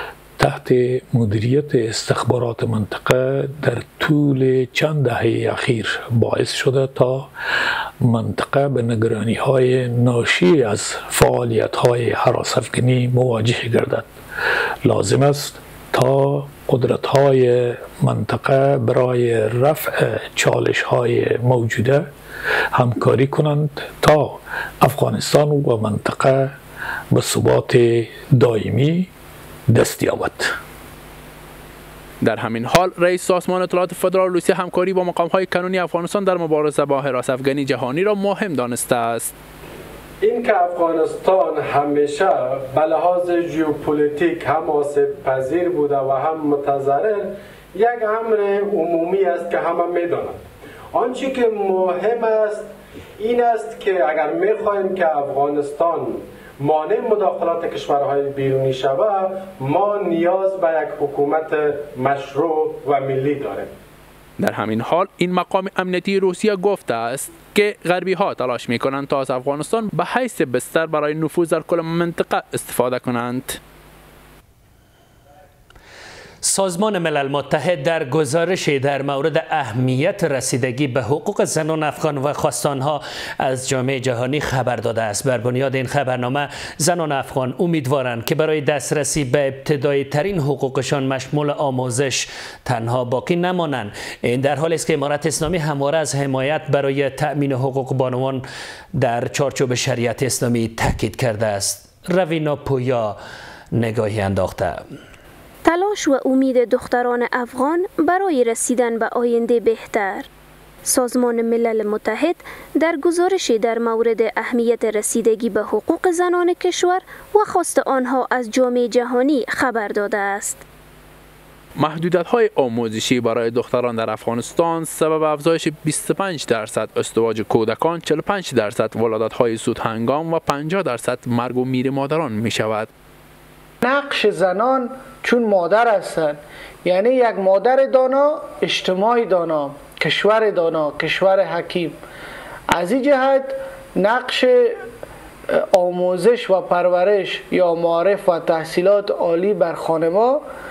تحت مدیریت استخبارات منطقه در طول چند دهه اخیر باعث شده تا منطقه به نگرانی های ناشی از فعالیت های حراس افغانی مواجه گردد. لازم است تا قدرت های منطقه برای رفع چالش های موجوده همکاری کنند تا افغانستان و منطقه به ثبات دائمی دست یابد. در همین حال رئیس سازمان اطلاعات فدرال روسیه همکاری با مقام های کنونی افغانستان در مبارزه با حراس افغانی جهانی را مهم دانسته است. این که افغانستان همیشه به لحاظ ژئوپلیتیک هم آسیب پذیر بوده و هم متضرر یک امر عمومی است که همه می‌دانند. آنچه که مهم است این است که اگر می‌خواهیم که افغانستان مانع مداخلات کشورهای بیرونی شود ما نیاز به یک حکومت مشروع و ملی داریم. در همین حال این مقام امنیتی روسیه گفته است که غربی ها تلاش می کنند تا از افغانستان به حیث بستر برای نفوذ در کل منطقه استفاده کنند. سازمان ملل متحد در گزارشی در مورد اهمیت رسیدگی به حقوق زنان افغان و خواستانها از جامعه جهانی خبر داده است. بر بنیاد این خبرنامه زنان افغان امیدوارند که برای دسترسی به ابتدایی ترین حقوقشان مشمول آموزش تنها باقی نمانند. این در حالی است که امارت اسلامی همواره از حمایت برای تأمین حقوق بانوان در چارچوب شریعت اسلامی تاکید کرده است. روینا پویا نگاهی انداخته. تلاش و امید دختران افغان برای رسیدن به آینده بهتر سازمان ملل متحد در گزارشی در مورد اهمیت رسیدگی به حقوق زنان کشور و خواست آنها از جامعه جهانی خبر داده است. محدودیت های آموزشی برای دختران در افغانستان سبب افزایش 25 درصد استواج کودکان، 45 درصد ولادت های سود هنگام و 50 درصد مرگ و میر مادران می شود. نقش زنان چون مادر هستند یعنی یک مادر دانا اجتماعی دانا کشور دانا کشور حکیم. از این جهت نقش آموزش و پرورش یا معارف و تحصیلات عالی بر خانما